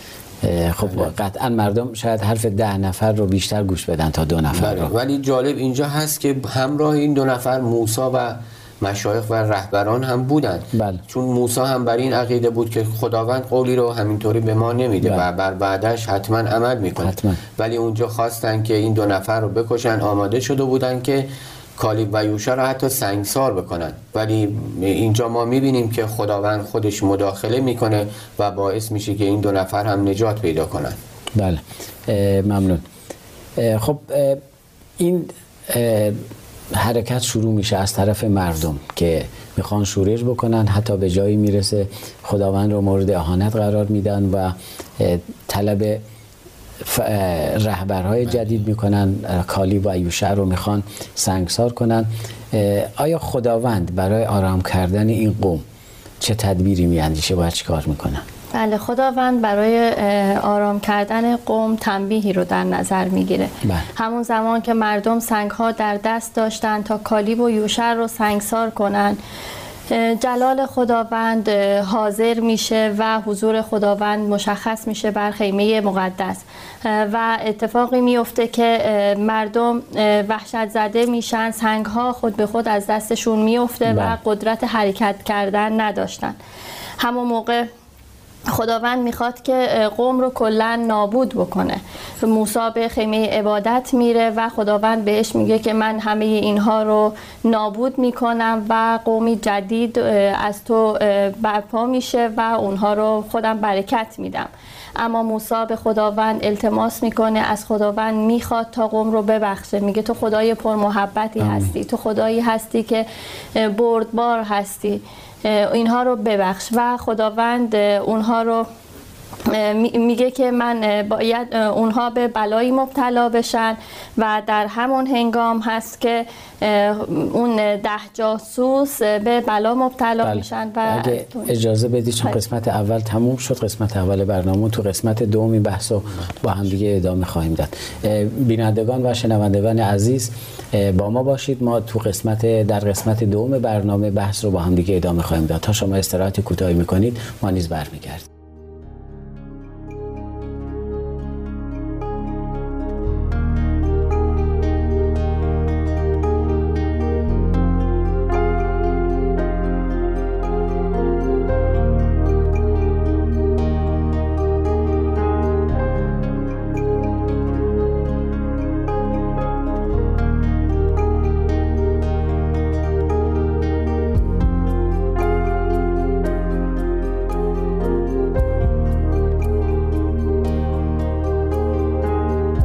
خب بله. قطعا مردم شاید حرف ده نفر رو بیشتر گوش بدن تا دو نفر بله. رو ولی جالب اینجا هست که همراه این دو نفر موسا و مشایخ و رهبران هم بودن بله. چون موسا هم بر این عقیده بود که خداوند قولی رو همینطوری به ما نمیده بله. و بر بعدش حتما عمل می‌کنه حتما. ولی اونجا خواستن که این دو نفر رو بکشن آماده شده بودن که کالیب و یوشا رو حتی سنگسار بکنن ولی اینجا ما می‌بینیم که خداوند خودش مداخله می‌کنه و باعث میشه که این دو نفر هم نجات پیدا کنن بله اه، ممنون اه، خب اه، این حرکت شروع میشه از طرف مردم که می‌خوان شورش بکنن حتی به جایی می‌رسه خداوند رو مورد اهانت قرار میدن و طلب رهبرهای جدید می‌کنن. اه، کالیب و یوشع رو می‌خوان سنگسار کنن. آیا خداوند برای آرام کردن این قوم چه تدبیری میاندیشه؟ باید چیکار می‌کنن؟ بله خداوند برای آرام کردن قوم تنبیهی رو در نظر می‌گیره بله. همون زمان که مردم سنگ ها در دست داشتن تا کالیب و یوشر رو سنگسار کنن جلال خداوند حاضر میشه و حضور خداوند مشخص میشه بر خیمه مقدس و اتفاقی میفته که مردم وحشت زده میشن سنگ ها خود به خود از دستشون میفته و بله. قدرت حرکت کردن نداشتن همون موقع خداوند می‌خواد که قوم رو کلا نابود بکنه. موسی به خیمه عبادت میره و خداوند بهش میگه که من همه اینها رو نابود می‌کنم و قومی جدید از تو برپا میشه و اونها رو خودم برکت میدم. اما موسی به خداوند التماس می‌کنه از خداوند می‌خواد تا قوم رو ببخشه. میگه تو خدای پرمحبتی هستی تو خدایی هستی که بردبار هستی. اینها رو ببخش. و خداوند اونها رو میگه که من باید اونها به بلایی مبتلا بشن و در همون هنگام هست که اون ده جاسوس به بلا مبتلا بله. میشن و اگه اجازه بدید چون بله. قسمت اول تموم شد قسمت اول برنامه تو قسمت دوم این بحث رو با هم دیگه ادامه خواهیم داد بینندگان و شنوندگان عزیز با ما باشید ما تو قسمت در قسمت دوم برنامه بحث رو با هم دیگه ادامه خواهیم داد تا شما استراحت کوتاهی می‌کنید ما نیز برمیگردیم